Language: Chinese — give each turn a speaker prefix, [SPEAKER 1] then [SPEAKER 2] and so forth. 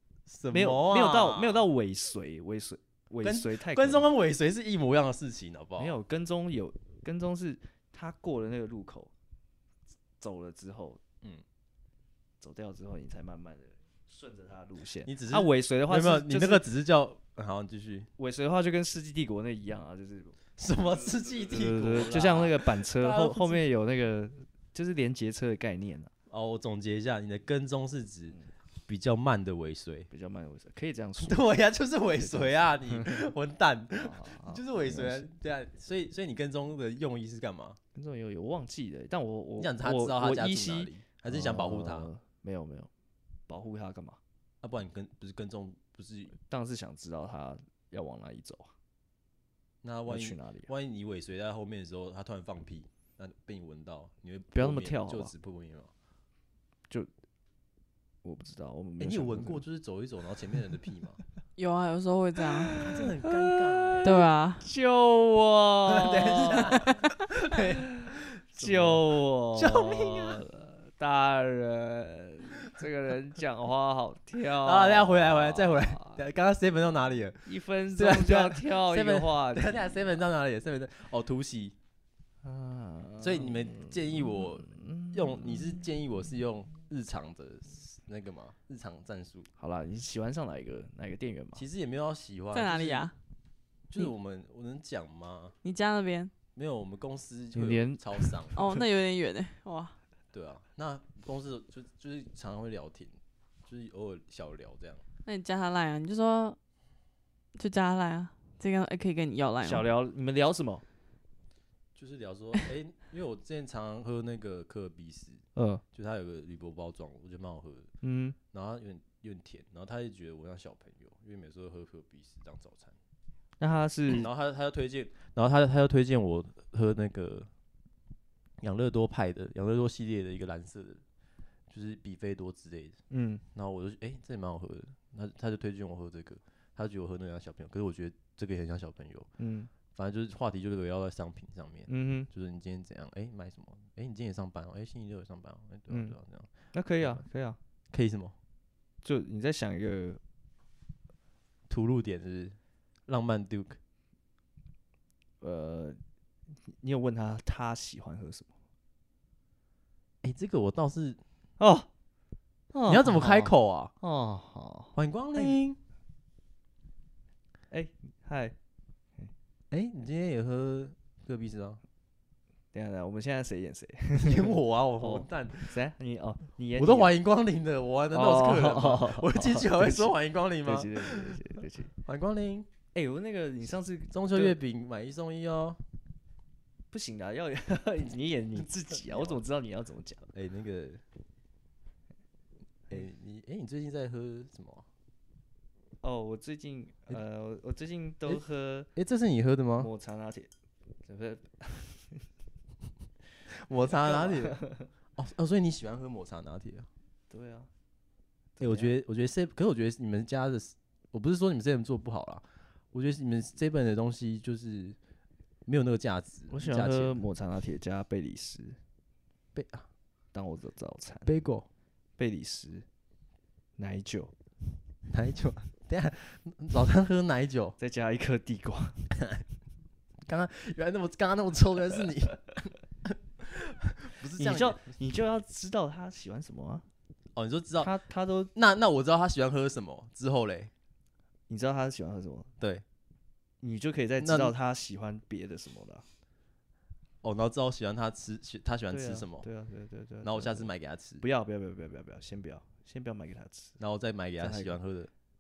[SPEAKER 1] 什么啊、
[SPEAKER 2] 没有没有到没有到尾随尾随尾
[SPEAKER 1] 跟
[SPEAKER 2] 随太可
[SPEAKER 1] 跟踪哦跟尾随是一模一样的事情，好不好？
[SPEAKER 2] 没有跟踪有跟踪是他过了那个路口走了之后，
[SPEAKER 1] 嗯
[SPEAKER 2] 嗯，走掉之后你才慢慢的顺着他的路线，
[SPEAKER 1] 你只
[SPEAKER 2] 他
[SPEAKER 1] 是
[SPEAKER 2] 尾随的话
[SPEAKER 1] 没有，没有，
[SPEAKER 2] 是
[SPEAKER 1] 你
[SPEAKER 2] 就
[SPEAKER 1] 那
[SPEAKER 2] 是
[SPEAKER 1] 个只是叫……嗯好，你继续。
[SPEAKER 2] 尾随的话就跟《世纪帝国》那一样啊，就是
[SPEAKER 1] 什么世 纪帝
[SPEAKER 2] 对
[SPEAKER 1] 国
[SPEAKER 2] 对
[SPEAKER 1] 啦？
[SPEAKER 2] 对，就像那个板车
[SPEAKER 1] 大家都
[SPEAKER 2] 后
[SPEAKER 1] 不
[SPEAKER 2] 后面有那个就是连接车的概念啊，
[SPEAKER 1] 哦，我总结一下，你的跟踪是指
[SPEAKER 2] 嗯
[SPEAKER 1] 比较慢的尾随。
[SPEAKER 2] 比较慢的尾随，可以这样说。
[SPEAKER 1] 对呀、 就是尾随 啊，你混蛋，
[SPEAKER 2] 好好好
[SPEAKER 1] 就是尾随、
[SPEAKER 2] 没
[SPEAKER 1] 啊
[SPEAKER 2] 关系。
[SPEAKER 1] 对啊，所以所以你跟踪的用意是干嘛？
[SPEAKER 2] 跟踪有有忘记了，但我我
[SPEAKER 1] 你想他
[SPEAKER 2] 我
[SPEAKER 1] 知道他
[SPEAKER 2] 我
[SPEAKER 1] 家
[SPEAKER 2] 依
[SPEAKER 1] 住哪
[SPEAKER 2] 稀
[SPEAKER 1] 里，哦还是你想保护他？
[SPEAKER 2] 呃没有没有，保护他干嘛？
[SPEAKER 1] 啊，不然你跟不是跟踪，不是
[SPEAKER 2] 当然是想知道他要往哪里走，
[SPEAKER 1] 那
[SPEAKER 2] 要
[SPEAKER 1] 万
[SPEAKER 2] 去
[SPEAKER 1] 一
[SPEAKER 2] 哪里啊、
[SPEAKER 1] 万一你尾随在后面的时候，他突然放屁，那被你闻到，你会
[SPEAKER 2] 不要那么
[SPEAKER 1] 破灭
[SPEAKER 2] 跳好
[SPEAKER 1] 就
[SPEAKER 2] 不好
[SPEAKER 1] 此破灭吗？
[SPEAKER 2] 我不知道，我
[SPEAKER 1] 哎、
[SPEAKER 2] 没有
[SPEAKER 1] 你有
[SPEAKER 2] 想
[SPEAKER 1] 闻
[SPEAKER 2] 这个
[SPEAKER 1] 过就是走一走，然后前面人的屁 吗？
[SPEAKER 3] 有啊，有时候会这样，
[SPEAKER 1] 真的很尴尬、！
[SPEAKER 3] 对啊，
[SPEAKER 2] 救我
[SPEAKER 1] 等一下，
[SPEAKER 2] 救我！
[SPEAKER 1] 救命啊！
[SPEAKER 2] 大人，这个人讲话好跳
[SPEAKER 1] 好了等一下回来回来再回来
[SPEAKER 2] 啊
[SPEAKER 1] 等一下刚刚 seven 到哪里了？
[SPEAKER 2] 一分
[SPEAKER 1] 对啊
[SPEAKER 2] 钟就
[SPEAKER 1] 对啊
[SPEAKER 2] 要跳一
[SPEAKER 1] Seven-
[SPEAKER 2] 个话
[SPEAKER 1] 啊等
[SPEAKER 2] 题
[SPEAKER 1] 一 下 seven 到哪里了？seven 到哦，突袭。
[SPEAKER 2] 啊！
[SPEAKER 1] 所以你们建议我用，你是建议我是用日常的那个吗？日常战术，
[SPEAKER 2] 好啦，你喜欢上哪一个哪一个店员吗？
[SPEAKER 1] 其实也没有要喜欢。
[SPEAKER 3] 在哪里啊？
[SPEAKER 1] 就是？就是我们我能讲吗？
[SPEAKER 3] 你家那边？
[SPEAKER 1] 没有，我们公司就
[SPEAKER 2] 你
[SPEAKER 1] 有
[SPEAKER 2] 连
[SPEAKER 1] 超商，
[SPEAKER 3] 哦， 那有点远哎、哇，
[SPEAKER 1] 对啊。那公司就就是常常会聊天，就是偶尔小聊这样。
[SPEAKER 3] 那你加他赖啊，你就说就加他赖啊，这个哎可以跟你要赖
[SPEAKER 2] 小
[SPEAKER 3] 吗？
[SPEAKER 2] 聊，你们聊什么？
[SPEAKER 1] 就是聊说，哎、因为我之前常常喝那个可尔必斯，
[SPEAKER 2] 嗯
[SPEAKER 1] 就它有个铝箔包装，我觉得蛮好喝的，
[SPEAKER 2] 嗯，
[SPEAKER 1] 然后它有点有点甜，然后他就觉得我像小朋友，因为每次都喝可尔必斯当早餐。
[SPEAKER 2] 那他是
[SPEAKER 1] 然后他他又推荐，然后他他又推荐我喝那个养乐多派的养乐多系列的一个蓝色的，就是比菲多之类的。
[SPEAKER 2] 嗯，
[SPEAKER 1] 然后我就哎、诶这也蛮好喝的，他他就推荐我喝这个，他觉得我喝那个像小朋友，可是我觉得这个也很像小朋友。
[SPEAKER 2] 嗯
[SPEAKER 1] 反正就是话题就是围绕在商品上面，
[SPEAKER 2] 嗯哼，
[SPEAKER 1] 就是你今天怎样，哎、买什么，哎、你今天也上班哦，哎、星期六也上班哦，哎、对啊、
[SPEAKER 2] 嗯
[SPEAKER 1] 对啊这样，
[SPEAKER 2] 那可以啊，可以啊。
[SPEAKER 1] 可以什么
[SPEAKER 2] 就你在想一个
[SPEAKER 1] 吐露点是不是？浪漫 Duke
[SPEAKER 2] 呃，你有问他他喜欢喝什么？
[SPEAKER 1] 哎、这个我倒是，
[SPEAKER 2] 哦，哦
[SPEAKER 1] 你要怎么开？口啊？
[SPEAKER 2] 哦，好，
[SPEAKER 1] 欢迎光
[SPEAKER 2] 哎
[SPEAKER 1] 临。
[SPEAKER 2] 嗨，
[SPEAKER 1] 哎、你今天也喝戈壁斯 吗？
[SPEAKER 2] 等一下等一下，我们现在谁演谁？
[SPEAKER 1] 演我啊，我
[SPEAKER 2] 哦
[SPEAKER 1] 混蛋，
[SPEAKER 2] 谁啊？你哦，你演
[SPEAKER 1] 我都
[SPEAKER 2] 怀疑，
[SPEAKER 1] 欢迎光临的，我难
[SPEAKER 2] 难
[SPEAKER 1] 道我是客人吗？
[SPEAKER 2] 吗
[SPEAKER 1] 我进去还会说欢迎光临
[SPEAKER 2] 对不
[SPEAKER 1] 吗
[SPEAKER 2] 起？对不起对不起对不起。
[SPEAKER 1] 欢迎光临，
[SPEAKER 2] 哎，我那个你上次
[SPEAKER 1] 中秋月饼买一送一哦。
[SPEAKER 2] 不行啊，要 你演你自己啊，我怎么知道你要怎么讲？
[SPEAKER 1] 哎、那个，哎、你哎、你最近在喝什么啊？
[SPEAKER 2] 哦，我最近呃，我我最近
[SPEAKER 1] 诶
[SPEAKER 2] 都喝
[SPEAKER 1] 哎、这是你喝的吗？
[SPEAKER 2] 抹茶拿铁，不是
[SPEAKER 1] 抹茶拿 铁。哦哦，所以你喜欢喝抹茶拿铁啊？
[SPEAKER 2] 对啊。
[SPEAKER 1] 哎、我
[SPEAKER 2] 得
[SPEAKER 1] 觉得，我觉得 C，可是我觉得你们家的，我不是说你们 C 做不好啦，我觉得你们 C 本的东西就是没有那个价值。
[SPEAKER 2] 我喜
[SPEAKER 1] 价
[SPEAKER 2] 欢
[SPEAKER 1] 钱
[SPEAKER 2] 喝抹茶拿铁加贝里斯
[SPEAKER 1] 贝啊
[SPEAKER 2] 当我的早餐，
[SPEAKER 1] bagel。
[SPEAKER 2] 贝里斯奶酒。
[SPEAKER 1] 奶酒，啊等一下早餐喝奶酒，
[SPEAKER 2] 再加一颗地瓜。
[SPEAKER 1] 刚刚原来那么刚刚那么臭，原来是你， 不是这
[SPEAKER 2] 你
[SPEAKER 1] 样
[SPEAKER 2] 就
[SPEAKER 1] 演
[SPEAKER 2] 你就要知道他喜欢什么啊。
[SPEAKER 1] 哦，你就知道
[SPEAKER 2] 他他都
[SPEAKER 1] 那那我知道他喜欢喝什么之后嘞，
[SPEAKER 2] 你知道他喜欢喝什么？
[SPEAKER 1] 对，
[SPEAKER 2] 你就可以再知
[SPEAKER 1] 那
[SPEAKER 2] 道他喜欢别的什么了。
[SPEAKER 1] 哦，然后知道喜欢他吃，喜他喜欢
[SPEAKER 2] 对
[SPEAKER 1] 吃
[SPEAKER 2] 啊
[SPEAKER 1] 什么，
[SPEAKER 2] 对啊，对啊对啊对啊。
[SPEAKER 1] 然后我
[SPEAKER 2] 对啊
[SPEAKER 1] 下次买给他吃，
[SPEAKER 2] 不要不要不要不要不要不要，先不要，先不要买给他吃，
[SPEAKER 1] 然后再买给他
[SPEAKER 2] 这太
[SPEAKER 1] 喜欢喝的。